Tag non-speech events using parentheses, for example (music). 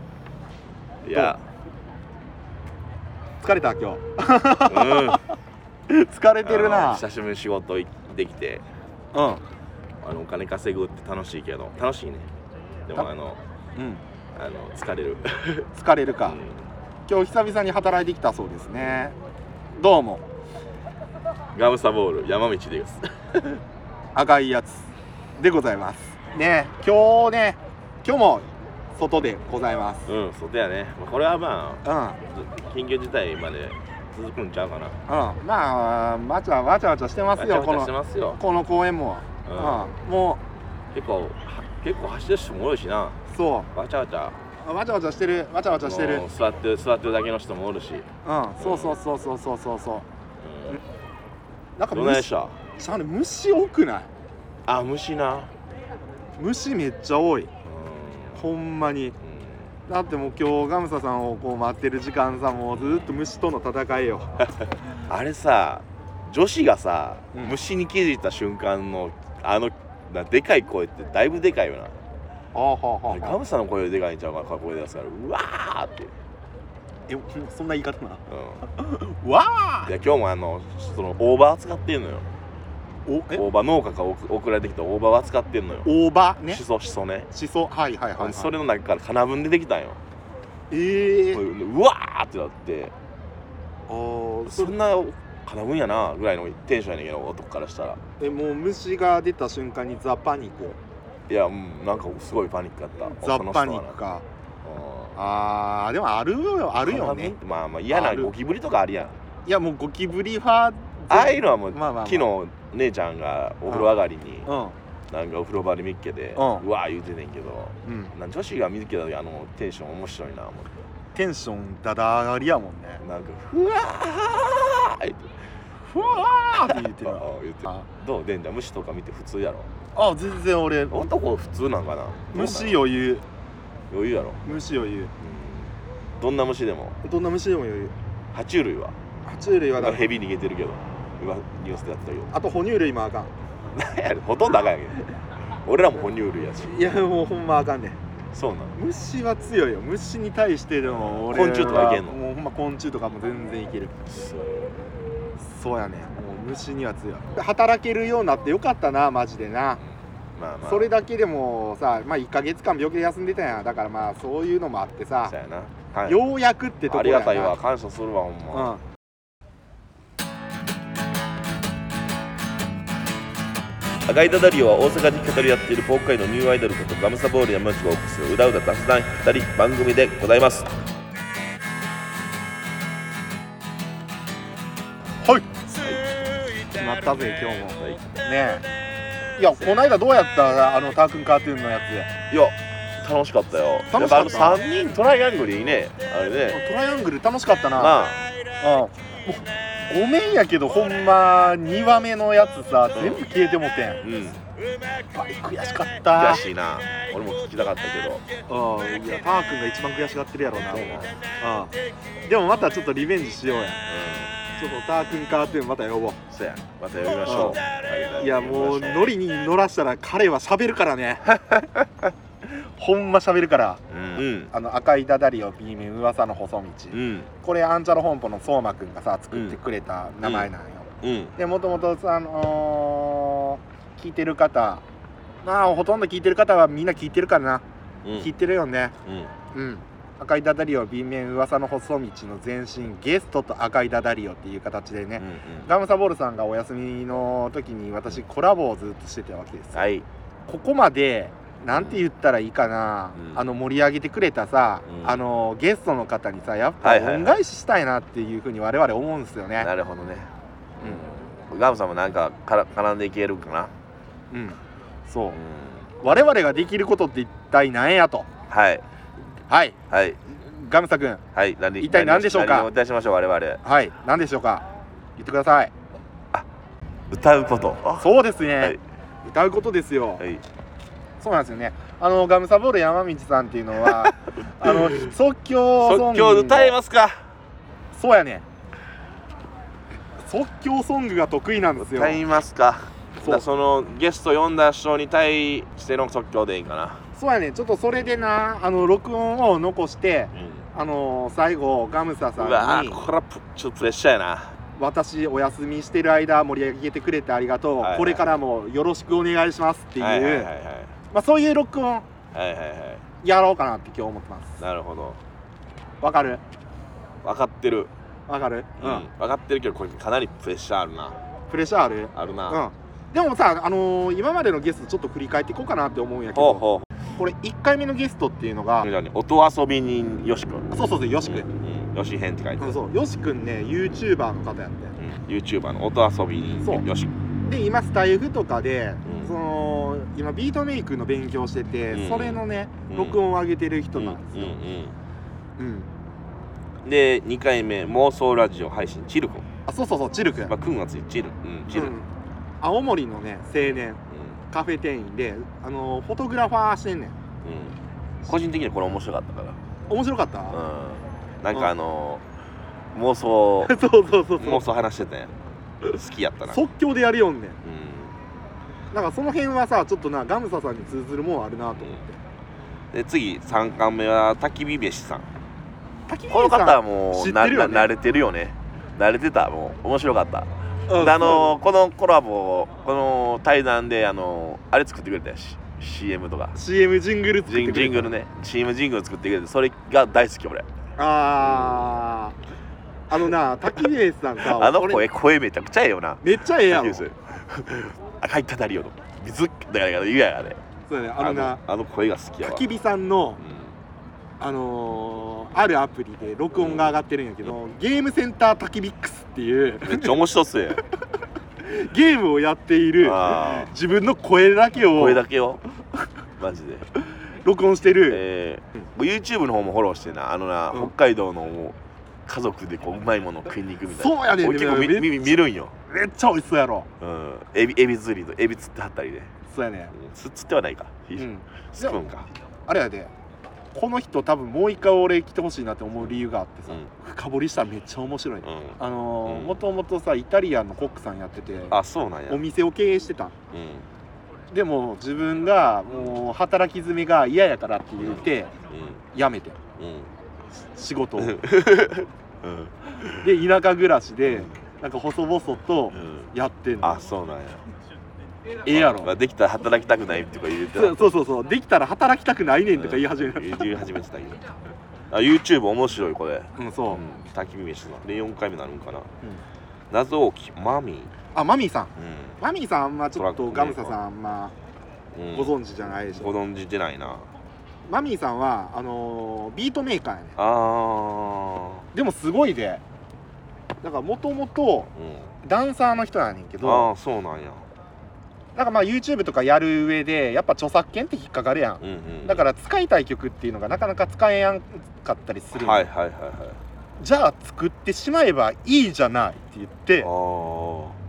いや、疲れた今うん、疲日 (laughs) 疲れてるな久しぶりに仕事行ってきてうんあのお金稼ぐって楽しいけど楽しいねでもたあのうんあの疲れる疲れるうか、ん今日久々に働いてきたそうですねどうもガムサボール山道 (laughs) です赤いやつでございますね今日ね今日も外でございますうんそうやね、まあ、これはまうんうんあず緊急事態まで続くんちゃうかなまあわちゃわちゃわちゃしてますよわちゃこわちゃしてのますよ、この公園も、ううんんも結構は結構走ってる人も多いしなうそわちゃわちゃうわちゃわちゃしてるわちゃわちゃしてるもう座ってる座ってるだけの人もおるし、うんそうそうそうそうそうそうそううんなんかどないで虫しちたゃうね虫多くないあ虫な虫めっちゃ多いうんほんまにうだってもう今日ガムサさんをこう待ってる時間さもうずっと虫との戦 (laughs) いよんあれさ女子がさ、うん虫に気づいた瞬間のあのなでかい声ってだいぶでかいよなああはあはああれガムさんの声よりでかいんちゃうかな声出すからうわーって、えそんな言い方なうん、わあいや今日もあのその大葉扱ってんのよおえ大葉農家から送送られてきた大葉を扱ってんのよ大葉ねしそしそねしそはいはいはい、はい、それの中から金分出てきたんよええー、うわーってなってあーそそれんな金分やなぐらいのテンションやねんけど男からしたらえもう虫が出た瞬間にザ・パニックいやうんなんかすごいパニックだったザ・その人パはなニックかうんあーでもあるよあるよねまあまあ嫌なあるゴキブリとかあるやんいやもうゴキブリ派ああいうのはもう、まあまあまあ昨日姉ちゃんがお風呂上がりにうんなんかお風呂場で見っけて、ううんわー言うてんねんけどうん、なん女子が見つけた時あのテンション面白いな思ってテンションダダ上がりやもんねなんか「ふわー!」ってふわーって言ってるああ言ってあどうでんじゃん虫とか見て普通やろあ全然俺男普通なんかな虫よ余裕余裕やろ、虫余裕うん、どんな虫でもどんな虫でも余裕爬虫類は爬虫類はだヘビ逃げてるけど今ニュースでやってたけどあと哺乳類もあかん何やねんほとんどあかんやけど俺らも哺乳類やしいやもうほんまあかんねんそうなの虫は強いよ虫に対してでも俺は昆虫とかいけんのもうほんま昆虫とかも全然いけるそうやねもう虫には強い働けるようになってよかったなマジでなまあまあそれだけでもさまあ1か月間病気で休んでたやんだからまあそういうのもあってさそうやな、はい、ようやくってとこありやながたいわ感謝するわほんま、うん赤いダダリオは大阪で語り合っているポーカイのニューアイドルことガムサボール山内がお送りするうだうだ雑談2人番組でございますはい決まったぜ今日もはいいねえいやこないだどうやったあのタークンカートゥーンのやや楽しかったよ楽しかったやっぱあの3人トライアングルいいねあれつねトライアングル楽しかったななあうんもうごめんやけどほんま2話目のやつさ全部消えてもてんうん悔しかっ悔たしいな俺も聞きたかったけどうんいやパー君が一番悔しがってるやろうなそうなうんでもまたちょっとリベンジしようやちょっとタークンカートゥーンまた呼ぼうそうやまた呼びましょうんうはいやもう呼びましょノリに乗らしたら彼は喋るからね (laughs) ほんま喋るからうんうんあの赤いダダリオ B 面噂の細道うんこれアンチャロ本舗の相馬くんがさ作ってくれた名前なんよ、うんでもともとあのー聞いてる方まあほとんど聞いてる方はみんな聞いてるからな、うん聞いてるよねううんん赤いダダリオ B 面噂の細道の前身ゲストと赤いダダリオっていう形でね、うんガムサボールさんがお休みの時に私コラボをずっとしてたわけですよはいここまでなんて言ったらいいかな、うんあの盛り上げてくれたさ、うんあのゲストの方にさやっぱはいはいはい恩返ししたいなっていうふうに我々思うんですよね、なるほどねガムさんもなんかから絡んでいけるかなうん、うん、そううん我々ができることって一体何やとはいはいはいガムサ君はい何一体何でしょうか何をいたしましょう我々はい何でしょうか言ってください歌うことあそうですね、はい歌うことですよ、はいそうなんですよねあのガムサボール山道さんっていうの (laughs) はあの即興ソング即興歌えますかそうやね即興ソングが得意なんですよ歌いますかだからそのゲスト呼んだ人に対しての即興でいいかな、そうやねちょっとそれでなあの録音を残してあの最後ガムサうわさんーにこれはプちょっとプレッシャーやな「私お休みしてる間盛り上げてくれてありがとう、はいはいこれからもよろしくお願いします」っていう、はいはいはいはいまあ、そういう録音はいはいはやろうかなって今日思ってますいなるほどわかる分かってる、わかる、うん分かってるけどこれかなりプレッシャーあるなプレッシャーあるあるな、うんでもさ、あのー今までのゲストちょっと振り返っていこうかなって思うんやけほうどほうこれ1回目のゲストっていうのがじゃあね音遊び人よしくんそうそうそうよしくん、んよし編って書いてうあん、る、そうよしくんね YouTuber の方やってうん、YouTuber の音遊びそ人うよしくで今スタイフとかで、うんその今ビートメイクの勉強してて、うんそれのね、うん録音を上げてる人うんうなんですよ、んうんうんで2回目妄想ラジオ配信チルコあそうそうそうチルくん、まあくんはついチルうんチル、ううんん青森のね青年カフェ店員で、あのーフォトグラファーしてんねんうん個人的にはこれ面白かったから面白かった、うんなんかあのー妄 (laughs) 想そうそうそうそ妄う想話してたやん好きやったな即興でやりよんねんうんなんかその辺はさちょっとなガムサさんに通ずるもんあるなと思ってで次3巻目は焚き火飯さん滝この峰さん方はも知うっなてるよねな慣れてるよね慣れてたもう面白かったうんであのーこのコラボこの対談であのーあれ作ってくれたやし CM とか CM ジングル作ってくれジンたジングルね CM ジングル作ってくれてそれが大好き俺あああのな (laughs) 滝峰さんさあの俺声声めちゃくちゃええよなめっちゃええやんそ滝口赤いたたりよと水だから言うやねうやねあのなあの声が好きやわ焚き火さんのうんあのーあるアプリで録音が上がってるんやけど、ゲームセンター焚きビックスっていうめっちゃ面白っ (laughs) すねゲームをやっているあー自分の声だけを声だけよマジで録音してる、えー、YouTube の方もフォローしてなあのな、うん北海道のもう家族でこううまいものを食いに行くみたいなそうやねん俺で結も構みめ耳見るんよ、めっちゃ美味しそうやろうん、エビエビ釣りとエビ釣ってはったりで、そうやねうんつ釣ってはないか、うんスプーンかあれやでこの人多分もう一回俺来てほしいなって思う理由があってさ、深掘りしたらめっちゃ面白い、ねうん、うん、あのーうんもともとさイタリアンのコックさんやっててあそうなんやおうん店を経営してたんでも自分がもう働き詰めが嫌やからって言って辞めて仕事をうんでうん田舎暮らしうでんなんか細々とうんやってんのあそうなんやええやろまあ、できたら働きたくないとか言ってそたうそうそうそうできたら働きたくないねんとか言い始めうたん言い始めてたけどあ YouTube 面白いこれうんそう、うん、焚き火飯ので4回目になるんかな、謎をきマミー、あマミーさんうマミーさんあんまちょっとトラガックムメーカーサさんあんまんうんご存知じゃないでしょ、ご存じてないなマミーさんはあのービートメーカーやねあーでもすごいでだからもともとうんダンサーの人やねんけあどーそうなんやなんかまあ YouTube とかやる上でやっぱ著作権って引っかかるやんうんうんだからら使いたい曲っていうのがなかなか使えやんかったりする、はいはいはいはいじゃあ作ってしまえばいいじゃないって言ってあー